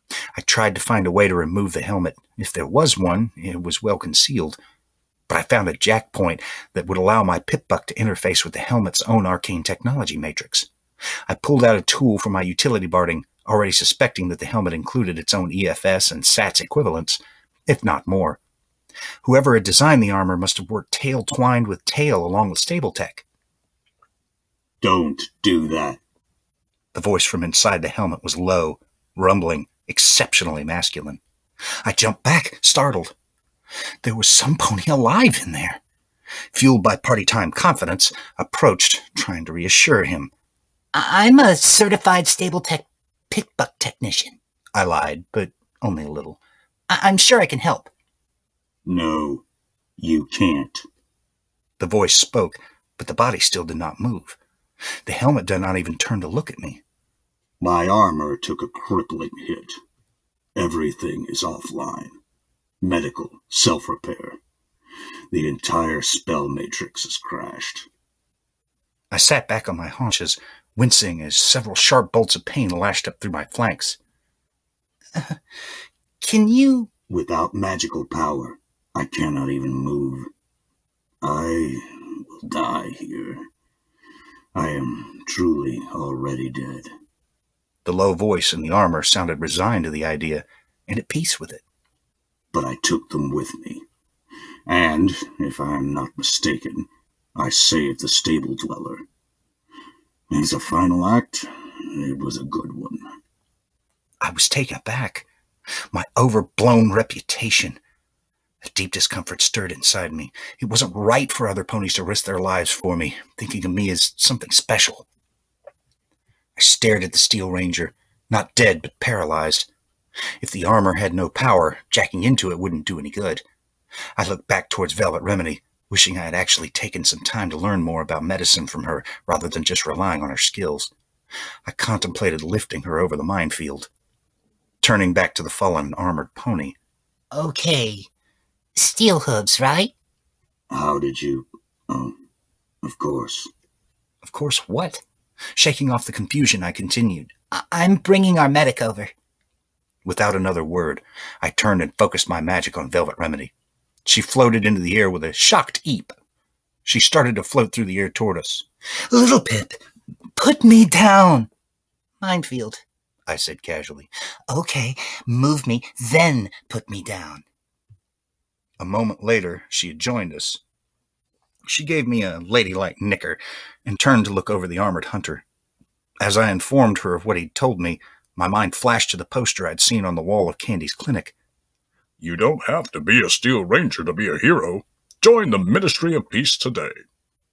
I tried to find a way to remove the helmet. If there was one, it was well concealed. But I found a jack point that would allow my pip-buck to interface with the helmet's own arcane technology matrix. I pulled out a tool from my utility barding, already suspecting that the helmet included its own EFS and SATS equivalents, if not more. Whoever had designed the armor must have worked tail twined with tail along with stable tech. Don't do that. The voice from inside the helmet was low, rumbling, exceptionally masculine. I jumped back, startled. There was some pony alive in there. Fueled by party time confidence, approached, trying to reassure him. I- I'm a certified stable tech Pip-Buck technician. I lied, but only a little. I- I'm sure I can help. No, you can't. The voice spoke, but the body still did not move. The helmet did not even turn to look at me. My armor took a crippling hit. Everything is offline. Medical, self-repair. The entire spell matrix has crashed. I sat back on my haunches, wincing as several sharp bolts of pain lashed up through my flanks. Can you? Without magical power, I cannot even move. I will die here. I am truly already dead. The low voice in the armor sounded resigned to the idea and at peace with it. But I took them with me. And, if I am not mistaken, I saved the stable dweller. As a final act, it was a good one. I was taken aback. My overblown reputation. A deep discomfort stirred inside me. It wasn't right for other ponies to risk their lives for me, thinking of me as something special. I stared at the Steel Ranger, not dead but paralyzed. If the armor had no power, jacking into it wouldn't do any good. I looked back towards Velvet Remedy, wishing I had actually taken some time to learn more about medicine from her rather than just relying on her skills. I contemplated lifting her over the minefield. Turning back to the fallen armored pony, Okay. Steel hooves, right? How did you. Oh, of course. of course, what? Shaking off the confusion, I continued. I- I'm bringing our medic over. Without another word, I turned and focused my magic on Velvet Remedy. She floated into the air with a shocked eep. She started to float through the air toward us. Little Pip, put me down. Minefield. I said casually. Okay, move me, then put me down. A moment later, she had joined us. She gave me a ladylike nicker and turned to look over the armored hunter. As I informed her of what he'd told me, my mind flashed to the poster I'd seen on the wall of Candy's clinic. You don't have to be a Steel Ranger to be a hero. Join the Ministry of Peace today.